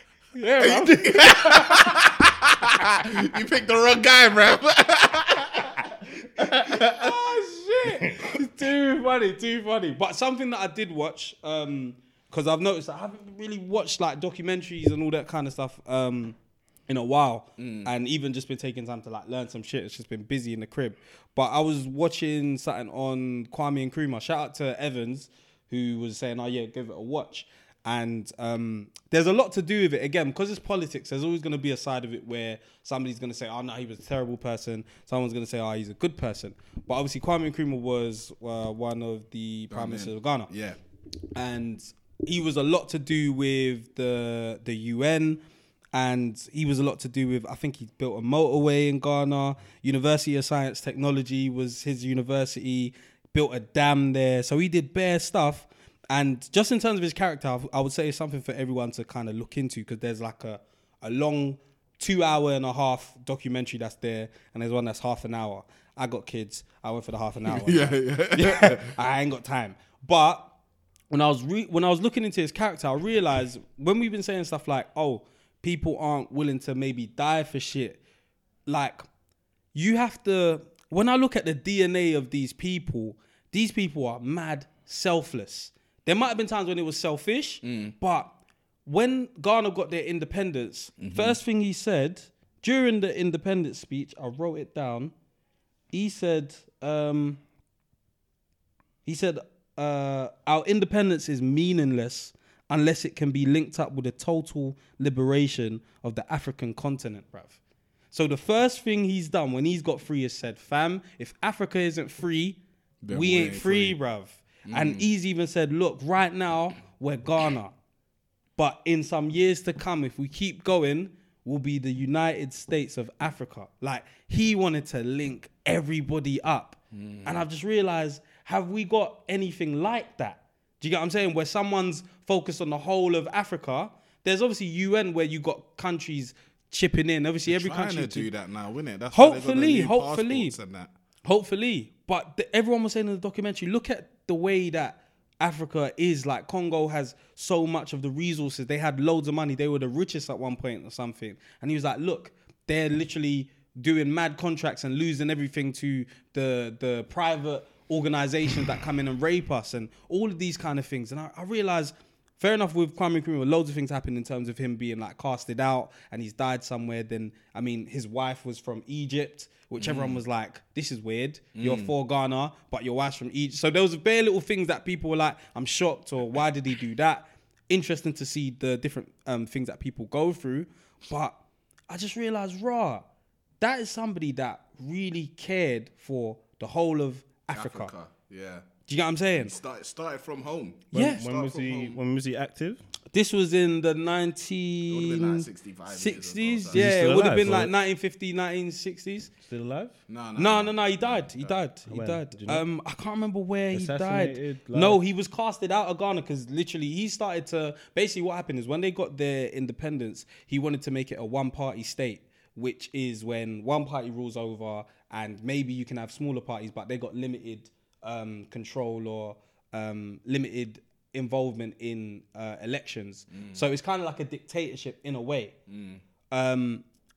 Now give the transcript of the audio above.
yeah, bruv. You picked the wrong guy, bro. oh, shit. too funny, too funny. But something that I did watch, because I've noticed I haven't really watched like documentaries and all that kind of stuff um, in a while. And even just been taking time to like learn some shit. It's just been busy in the crib. But I was watching something on Kwame and Nkrumah. Shout out to Evans, who was saying, oh, yeah, give it a watch. And um, there's a lot to do with it again because it's politics. There's always going to be a side of it where somebody's going to say, "Oh no, he was a terrible person." Someone's going to say, "Oh, he's a good person." But obviously, Kwame Nkrumah was uh, one of the prime ministers of Ghana Yeah. and he was a lot to do with the the UN, and he was a lot to do with I think he built a motorway in Ghana. University of Science Technology was his university. Built a dam there, so he did bare stuff. And just in terms of his character, I- I would say it's something for everyone to kind of look into because there's like a a long two hour and a half documentary that's there, and there's one that's half an hour. I got kids. I went for the half an hour. Yeah, yeah. I ain't got time. But when I was re- when I was looking into his character, I realized when we've been saying stuff like, "Oh, people aren't willing to maybe die for shit," like you have to. When I look at the DNA of these people, these people are mad selfless. There might have been times when it was selfish, Mm. but when Ghana got their independence, Mm-hmm. first thing he said during the independence speech, I wrote it down. He said, um, he said, uh, Our independence is meaningless unless it can be linked up with the total liberation of the African continent, bruv. So the first thing he's done when he's got free is said, Fam, if Africa isn't free, we ain't free, bruv. And he's even said, Look, right now, we're Ghana. But in some years to come, if we keep going, will be the United States of Africa. Like he wanted to link everybody up. And I've just realized, have we got anything like that? Do you get what I'm saying? Where someone's focused on the whole of Africa. There's obviously UN where you got countries chipping in. Obviously, every Trying country to do do that. that now, isn't it? That's Hopefully, hopefully, hopefully. hopefully. And that. Hopefully, but th- everyone was saying in the documentary, look at the way that Africa is. Like Congo has so much of the resources. They had loads of money. They were the richest at one point or something. And he was like, look, they're literally doing mad contracts and losing everything to the the private organizations that come in and rape us and all of these kind of things. And I, I realized. Fair enough with Kwame Nkrumah, loads of things happened in terms of him being like casted out and he's died somewhere. Then, I mean, his wife was from Egypt, which everyone was like, this is weird. You're for Ghana, but your wife's from Egypt. So there was bare little things that people were like, I'm shocked or why did he do that? Interesting to see the different um, things that people go through. But I just realized, raw, that is somebody that really cared for the whole of Africa. Africa. Yeah. Do you get what I'm saying? Start, started from home. When- Yeah. when was he? When was he active? This was in the 19... 60s, yeah, it would have alive, been or- like 1950, 1960s. Still alive? No, No, no, no, he died. He died. He When? died. Did you know? Um, I can't remember where he died. Assassinated, like- No, he was casted out of Ghana because literally he started to. Basically, what happened is when they got their independence, he wanted to make it a one party state, which is when one party rules over and maybe you can have smaller parties, but they got limited um, control or um, limited involvement in uh, elections. So it's kind of like a dictatorship in a way. Um,